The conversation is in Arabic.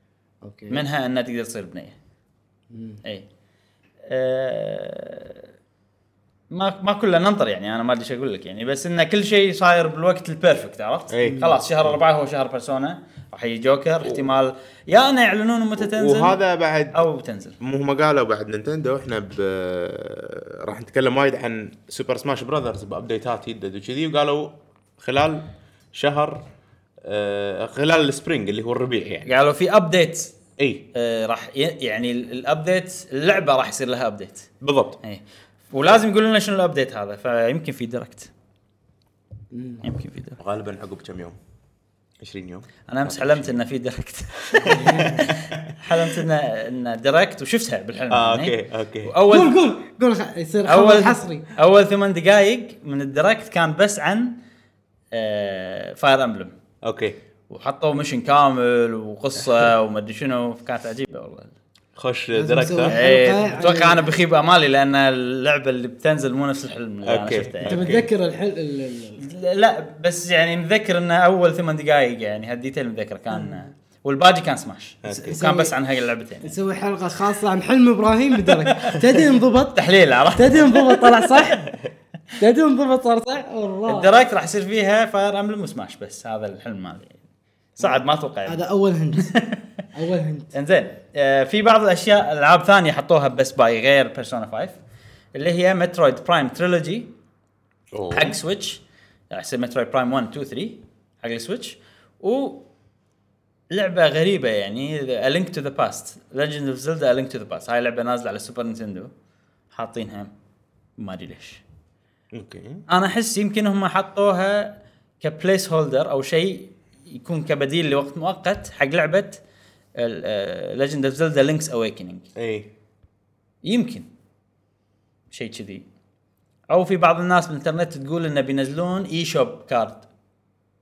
اوكي منها انها تقدر تصير إيه. بنيه مم. اي أه ما ما كله ننطر يعني انا ما ادري ايش اقول لك يعني بس انه كل شيء صاير بالوقت البيرفكت عرفت؟ إي. خلاص شهر اربعه هو شهر بيرسونا راح يجي جوكر احتمال يا انه يعلنون متى تنزل وهذا بعد او بتنزل مو هم قالوا بعد نينتندو احنا ب... راح نتكلم وايد عن سوبر سماش براذرز بابديتات يدد وكذي وقالوا خلال شهر آه خلال السبرينج اللي هو الربيع يعني قالوا في ابديت اي آه راح ي- يعني ال- الابديت اللعبه راح يصير لها ابديت بالضبط اي ولازم يقولوا لنا شنو الابديت هذا فيمكن في دايركت مم. يمكن في دايركت غالبا عقب كم يوم 20 يوم انا امس حلمت انه في دايركت حلمت انه انه دايركت وشفتها بالحلم اه يعني. اوكي اوكي واول قول قول قول خ- يصير اول اول حصري اول ثمان دقائق من الدايركت كان بس عن آه فاير امبلم اوكي وحطوا ميشن كامل وقصه ومدري شنو كانت عجيبه والله خش لازم نسوي. دايركتر ايه حلقة اتوقع عن- انا بخيب امالي لان اللعبه اللي بتنزل مو نفس الحلم اللي انا أوكي. شفته انت يعني. أوكي. متذكر الحل ال- ال- لا بس يعني متذكر انه اول ثمان دقائق يعني هالديتيل متذكر كان والباقي كان سماش أوكي. كان بس عن هاي اللعبتين نسوي حلقه خاصه عن حلم ابراهيم بدرك تدري انضبط تحليل عرفت تدري انضبط طلع صح تدري انضبط صار صح والله الدراكت راح يصير فيها فاير امبلم وسماش بس هذا الحلم مالي صعب ما اتوقع يعني. هذا اول هند اول هند انزين آه، في بعض الاشياء العاب ثانيه حطوها بس باي غير بيرسونا 5 اللي هي مترويد برايم تريلوجي أوه. حق سويتش راح يصير مترويد برايم 1 2 3 حق السويتش و لعبه غريبه يعني لينك تو ذا باست ليجند اوف زلدا لينك تو ذا باست هاي لعبه نازله على سوبر نينتندو حاطينها ما ادري ليش اوكي انا احس يمكن هم حطوها كبليس هولدر او شيء يكون كبديل لوقت مؤقت حق آه، لعبه ليجند اوف زلدا لينكس اويكننج اي يمكن شيء كذي او في بعض الناس بالانترنت تقول انه بينزلون اي شوب كارد